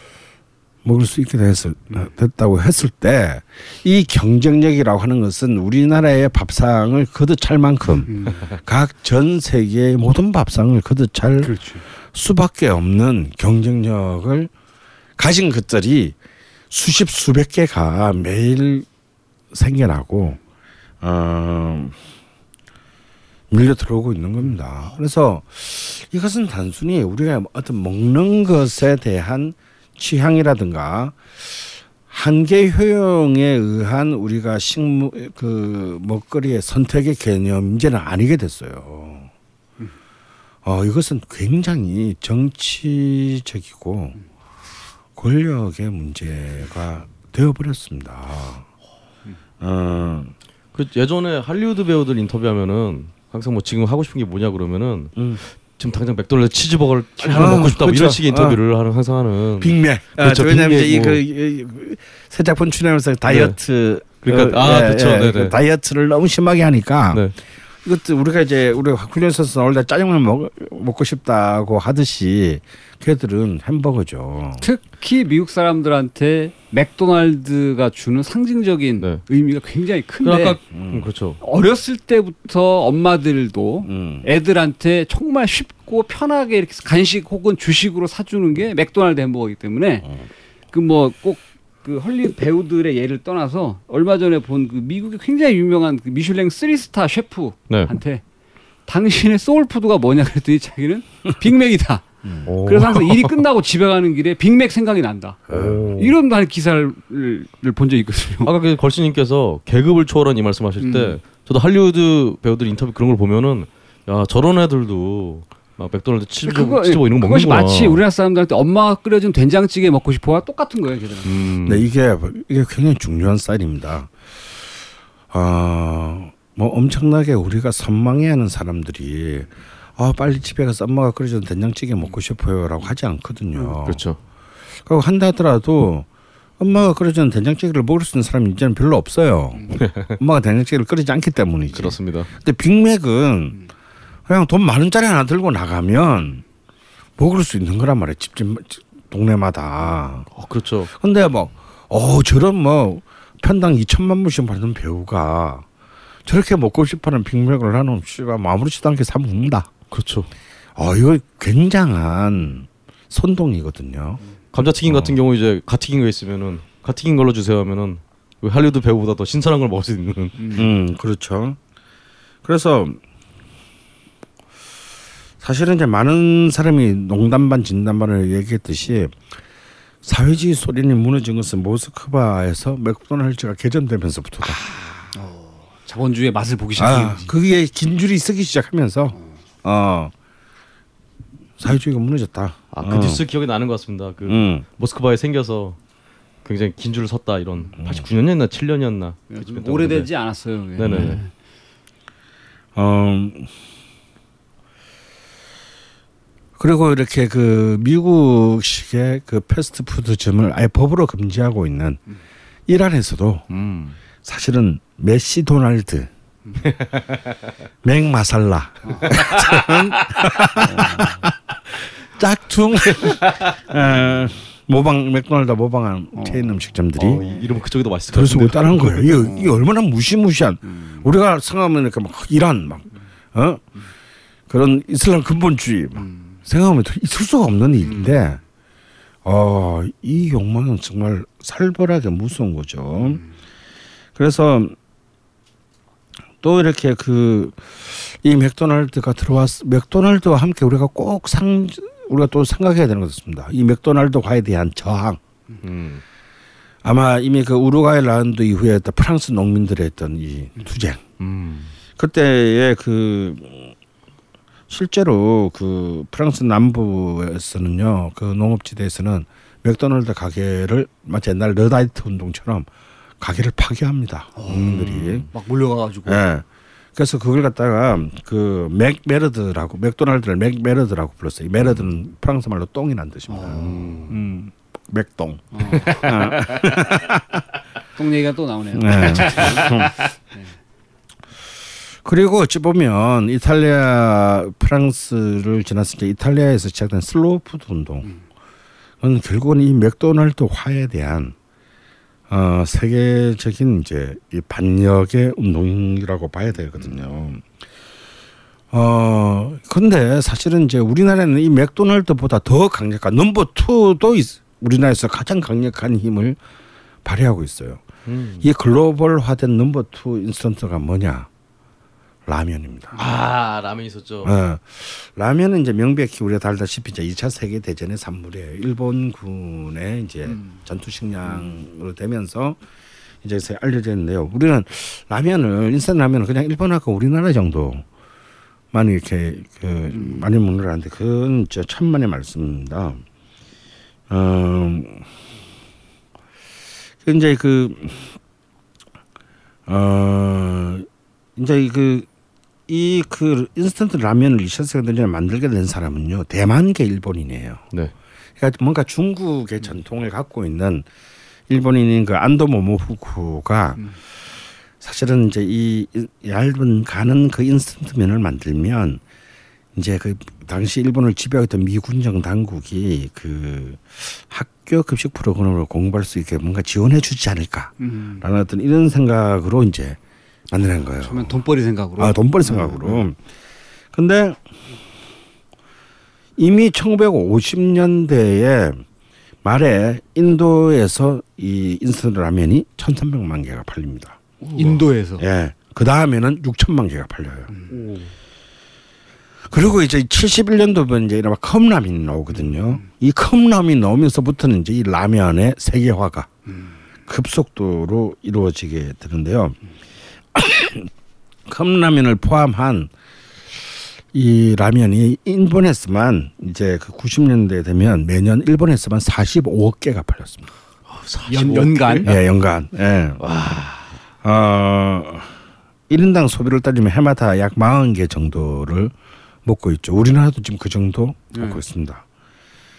먹을 수 있게 됐을, 됐다고 했을 때 이 경쟁력이라고 하는 것은 우리나라의 밥상을 거듭 찰 만큼 각전 세계의 모든 밥상을 거듭 찰 그렇죠. 수밖에 없는 경쟁력을 가진 것들이 수십 수백 개가 매일 생겨나고 어, 밀려 들어오고 있는 겁니다. 그래서 이것은 단순히 우리가 어떤 먹는 것에 대한 취향이라든가 한계 효용에 의한 우리가 식물 그 먹거리의 선택의 개념 이제는 아니게 됐어요. 어 이것은 굉장히 정치적이고 권력의 문제가 되어버렸습니다. 어, 그 예전에 할리우드 배우들 인터뷰하면은 항상 뭐 지금 하고 싶은 게 뭐냐 그러면은 음. 지금 당장 맥도날드 치즈버거를 빨리 하나 아, 먹고 싶다 뭐 이런 그렇죠. 식의 인터뷰를 하는 항상 하는 빅맥. 아, 그렇죠, 왜냐하면 빅맥 뭐. 이그 새 작품 출연하면서 다이어트 그러니까, 어, 아, 그렇죠. 네네. 그 다이어트를 너무 심하게 하니까 네. 이것도 우리가 이제 우리 훈련소에서 나올 때 짜장면 먹, 먹고 싶다고 하듯이 걔들은 햄버거죠. 특히 미국 사람들한테 맥도날드가 주는 상징적인 네. 의미가 굉장히 큰데 아까 음, 그렇죠. 어렸을 때부터 엄마들도 음. 애들한테 정말 쉽고 편하게 이렇게 간식 혹은 주식으로 사주는 게 맥도날드 햄버거이기 때문에 그뭐 꼭 그 헐리우드 배우들의 예를 떠나서 얼마 전에 본 그 미국의 굉장히 유명한 그 미슐랭 3스타 셰프한테 네. 당신의 소울푸드가 뭐냐 그랬더니 자기는 빅맥이다. 오. 그래서 항상 일이 끝나고 집에 가는 길에 빅맥 생각이 난다. 오. 이런 날 기사를 본 적이 있거든요. 아까 그 걸신님께서 계급을 초월한 이 말씀하실 때 음. 저도 할리우드 배우들 인터뷰 그런 걸 보면은 야 저런 애들도 막 맥도날드 치즈버거, 치즈버거 이런 거 그것이 먹는구나. 마치 우리나라 사람들한테 엄마가 끓여준 된장찌개 먹고 싶어와 똑같은 거예요, 걔들은. 음. 네, 이게 이게 굉장히 중요한 쌀입니다. 아, 뭐 엄청나게 우리가 선망해하는 사람들이 아 빨리 집에 가서 엄마가 끓여준 된장찌개 먹고 싶어요라고 하지 않거든요. 그렇죠. 그리고 한다 하더라도 엄마가 끓여준 된장찌개를 먹을 수 있는 사람이 이제는 별로 없어요. 엄마가 된장찌개를 끓이지 않기 때문이지. 그렇습니다. 근데 빅맥은 그냥 돈만 원짜리 하나 들고 나가면 먹을 수 있는 거란 말이에요. 집집 동네마다. 어, 그렇죠. 근데 뭐, 어, 저런 뭐, 편당 2천만 불씩 받는 배우가 저렇게 먹고 싶어하는 빅맥을 하는 씨가 뭐 아무렇지도 않게 사 먹는다. 그렇죠. 어, 이거 굉장한 선동이거든요. 감자튀김 같은 어. 경우 이제 갓튀긴 거 있으면은 갓튀긴 걸로 주세요 하면은 그 할리우드 배우보다 더 신선한 걸 먹을 수 있는 음, 그렇죠. 그래서 사실은 이제 많은 사람이 농담 반 진담 반을 얘기했듯이 사회주의 소련이 무너진 것은 모스크바에서 맥도날드가 개전되면서부터다. 자본주의의 맛을 보기 시작한 아. 그게 긴 줄이 쓰기 시작하면서 어 사회주의가 무너졌다. 아, 그 어. 뉴스 기억이 나는 것 같습니다. 그 음. 모스크바에 생겨서 굉장히 긴 줄을 섰다 이런 89년이었나 7년이었나 좀 오래되지 않았어요. 그게. 네네. 어 그리고 이렇게 그 미국식의 그 패스트푸드점을 아예 법으로 금지하고 있는 이란에서도 음. 사실은 메시 도날드, 맥마살라, 짝퉁 어, 모방 맥도날드 모방한 체인 음식점들이 어, 이- 이름 그쪽이 더 맛있을 이상 같은데. 못따라는 거예요. 이게, 이게 얼마나 무시무시한 우리가 생각하면 이렇게 막 이란 막 어? 그런 이슬람 근본주의 막 생각하면 더 있을 수가 없는 일인데 어, 이 욕망은 정말 살벌하게 무서운 거죠. 그래서 또 이렇게 그 이 맥도날드가 들어왔 맥도날드와 함께 우리가 꼭 상 우리가 또 생각해야 되는 것 같습니다. 이 맥도날드과에 대한 저항. 음. 아마 이미 그 우루과이 라운드 이후에 프랑스 농민들의 했던 이 투쟁. 음. 그때의 그 실제로 그 프랑스 남부에서는요 그 농업지대에서는 맥도날드 가게를 마치 옛날 러다이트 운동처럼 가게를 파괴합니다 농민들이. 막 몰려가가지고. 예. 그래서 그걸 갖다가 그 맥메르드라고 맥도날드를 맥메르드라고 불렀어요. 이 메르드는 프랑스 말로 똥이란 뜻입니다. 음. 맥똥. 똥 얘기가 또 나오네요. 네. 그리고 어찌 보면 이탈리아 프랑스를 지나서 이제 이탈리아에서 시작된 슬로우 푸드 운동. 은 결국은 이 맥도날드 화에 대한 어, 세계적인 이제 이 반역의 운동이라고 봐야 되거든요. 어, 근데 사실은 이제 우리나라는 이 맥도날드보다 더 강력한 넘버 투도 있, 우리나라에서 가장 강력한 힘을 발휘하고 있어요. 음. 이 글로벌화된 넘버 투 인스턴트가 뭐냐? 라면입니다. 아 라면 있었죠. 어, 라면은 이제 명백히 우리가 다 알다시피 이제 2차 세계 대전의 산물이에요. 일본군의 이제 전투 식량으로 되면서 이제 세- 알려져 있는데요. 우리는 라면을 인스턴트 라면을 그냥 일본하고 우리나라 정도만 이렇게 그 많이 먹느라는데 그건 저 천만의 말씀입니다. 어, 그 이제 그 어, 이제 그 이 그 인스턴트 라면을 2차 세계 대전에 만들게 된 사람은요 대만계 일본인이에요. 네. 그러니까 뭔가 중국의 전통을 갖고 있는 일본인인 그 안도 모모후쿠가 사실은 이제 이 이- 얇은 가는 그 인스턴트 면을 만들면 이제 그 당시 일본을 지배하던 미군정 당국이 그 학교 급식 프로그램을 공부할 수 있게 뭔가 지원해 주지 않을까라는 음. 어떤 이런 생각으로 이제 만드는 거예요. 처음엔 돈벌이 생각으로. 아, 돈벌이 생각으로. 근데 이미 1950년대에 말에 인도에서 이 인스턴트 라면이 1,300만 개가 팔립니다. 인도에서. 예. 그 다음에는 6천만 개가 팔려요. 그리고 이제 71년도면 이제 이른바 컵라면이 나오거든요. 이 컵라면이 나오면서부터는 이제 이 라면의 세계화가 급속도로 이루어지게 되는데요. 컵라면을 포함한 이 라면이 일본에서만 이제 그 90년대 되면 매년 일본에서만 45억 개가 팔렸습니다. 연, 연간. 예, 연간. 예. 어, 1인당 소비를 따지면 해마다 약 40개 정도를 먹고 있죠. 우리나라도 지금 그 정도 먹고 네. 있습니다.